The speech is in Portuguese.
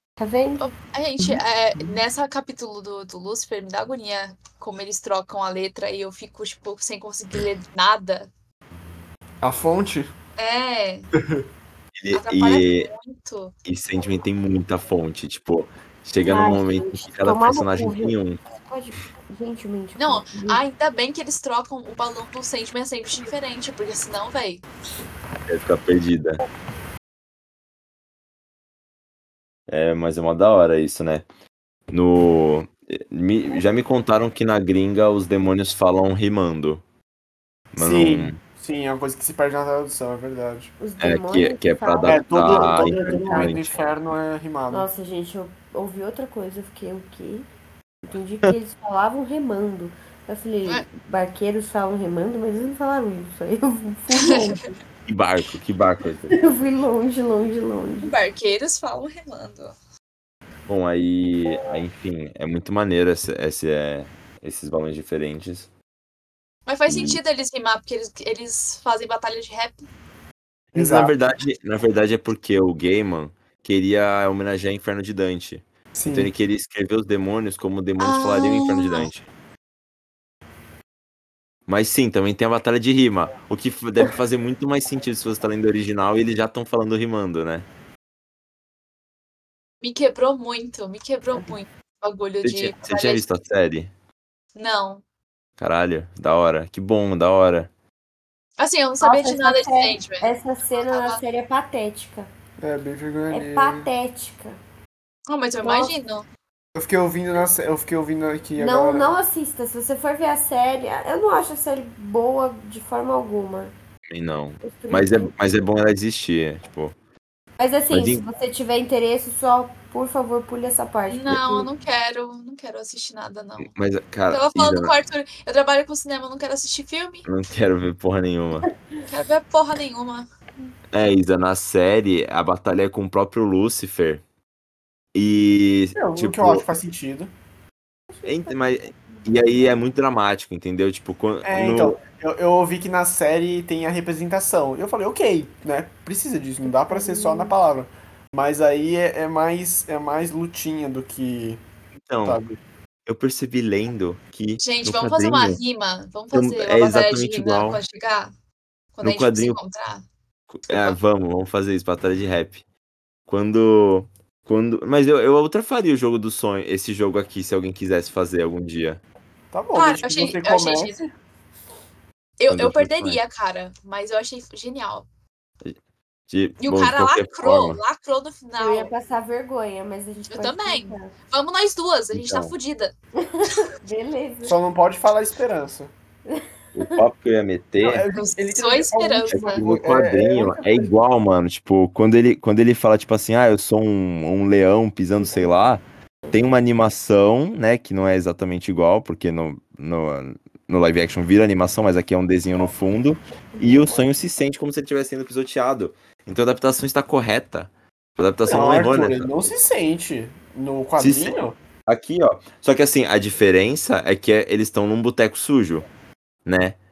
Tá vendo? A gente, é, nessa capítulo do, do Lúcifer, me dá agonia como eles trocam a letra e eu fico, tipo, sem conseguir ler nada. A fonte? É, Ele- atrapalha e, muito. e Sandman tem muita fonte, tipo, chega Ai, num momento gente, que cada tomar no personagem cu, viu? tem um. Pode. Gente, mente. Não, pode. Ainda bem que eles trocam o balão do Sandman é sempre diferente, porque senão, véi. Deve ficar perdida. É, mas é uma da hora isso, né? No. me- já me contaram que na gringa os demônios falam rimando. Mas Sim. não- Sim, é uma coisa que se perde na tradução, é verdade. Os É, que, demônios que é pra falam. adaptar é, todo, todo, todo momento do internamente. inferno é rimado. Nossa, gente, eu ouvi outra coisa, eu fiquei o quê? Entendi que eles falavam remando. Eu falei, É. barqueiros falam remando, mas eles não falaram isso. Aí eu fui longe. Que barco, que barco. eu fui longe, longe, longe. Barqueiros falam remando. Bom, aí, aí, enfim, é muito maneiro esse, esse, é, esses balões diferentes. Mas faz Hum. sentido eles rimar, porque eles, eles fazem batalha de rap. Mas, Exato. na verdade, na verdade é porque o Gaiman queria homenagear o Inferno de Dante. Sim. Então ele queria escrever os demônios como demônios falariam em Inferno de Ah. Dante. Mas sim, também tem a batalha de rima. O que f- deve fazer muito mais sentido se você tá lendo o original e eles já estão falando rimando, né? Me quebrou muito, me quebrou Uhum. muito o bagulho Você de. tinha, você batalha tinha de- visto a série? Não. Caralho, da hora. Que bom, da hora. Assim, eu não sabia Nossa, de nada de essa série- Sandman. Essa cena na série é patética. É, bem vergonha. É patética. Não, mas eu Nossa. imagino. Eu fiquei ouvindo na, eu fiquei ouvindo aqui Não, agora. não assista. Se você for ver a série, eu não acho a série boa de forma alguma. Também não. Mas é, mas é bom ela existir. Tipo, Mas assim, Mas em- se você tiver interesse, só por favor pule essa parte. Não, porque- eu não quero. Não quero assistir nada, não. mas, Eu cara, tava falando Isa, com o Arthur, eu trabalho com cinema, eu não quero assistir filme, não quero ver porra nenhuma. não quero ver porra nenhuma. É, Isa, na série, a batalha é com o próprio Lúcifer. E. É, o que tipo, eu acho que faz sentido. ent- mas- e aí é muito dramático, entendeu? Tipo, quando. É, no- então, eu, eu ouvi que na série tem a representação. Eu falei, ok, né? Precisa disso, não dá pra ser só na palavra. Mas aí é, é mais é mais lutinha do que, então, sabe? eu percebi lendo que. Gente, no vamos fazer quadrinho, uma rima? Vamos Então, fazer é uma batalha de exatamente rima igual. quando chegar? Quando No a gente quadrinho- se tá encontrar? É, vamos, vamos fazer isso, batalha de rap. Quando. Quando. Mas eu, eu outra faria o jogo do sonho, esse jogo aqui, se alguém quisesse fazer algum dia. Tá bom, Cara, desde Ah, que eu achei. você Eu, achei comece. geni- eu, Quando eu eu for perderia, cara, mas eu achei genial. De, E o bom, de cara qualquer lacrou, forma. lacrou no final. Eu ia passar vergonha, mas a gente Eu pode também. tentar. Vamos nós duas, a gente tá Então. fudida. Beleza. Só não pode falar esperança. O papo que eu ia meter. Não, é- Eu ele sou tem- a esperança. É última que coisa- no quadrinho é- é, igual, mano. Tipo, quando ele, quando ele fala, tipo assim, ah, eu sou um, um leão pisando, sei lá, tem uma animação, né, que não é exatamente igual, porque no, no, no live action vira animação, mas aqui é um desenho no fundo, e o sonho se sente como se ele estivesse sendo pisoteado. Então a adaptação está correta. A adaptação Não, não, errou, Arthur, né? ele não se sente no Se quadrinho. sente. Aqui, ó. Só que assim, a diferença é que é- eles estão num boteco sujo, né?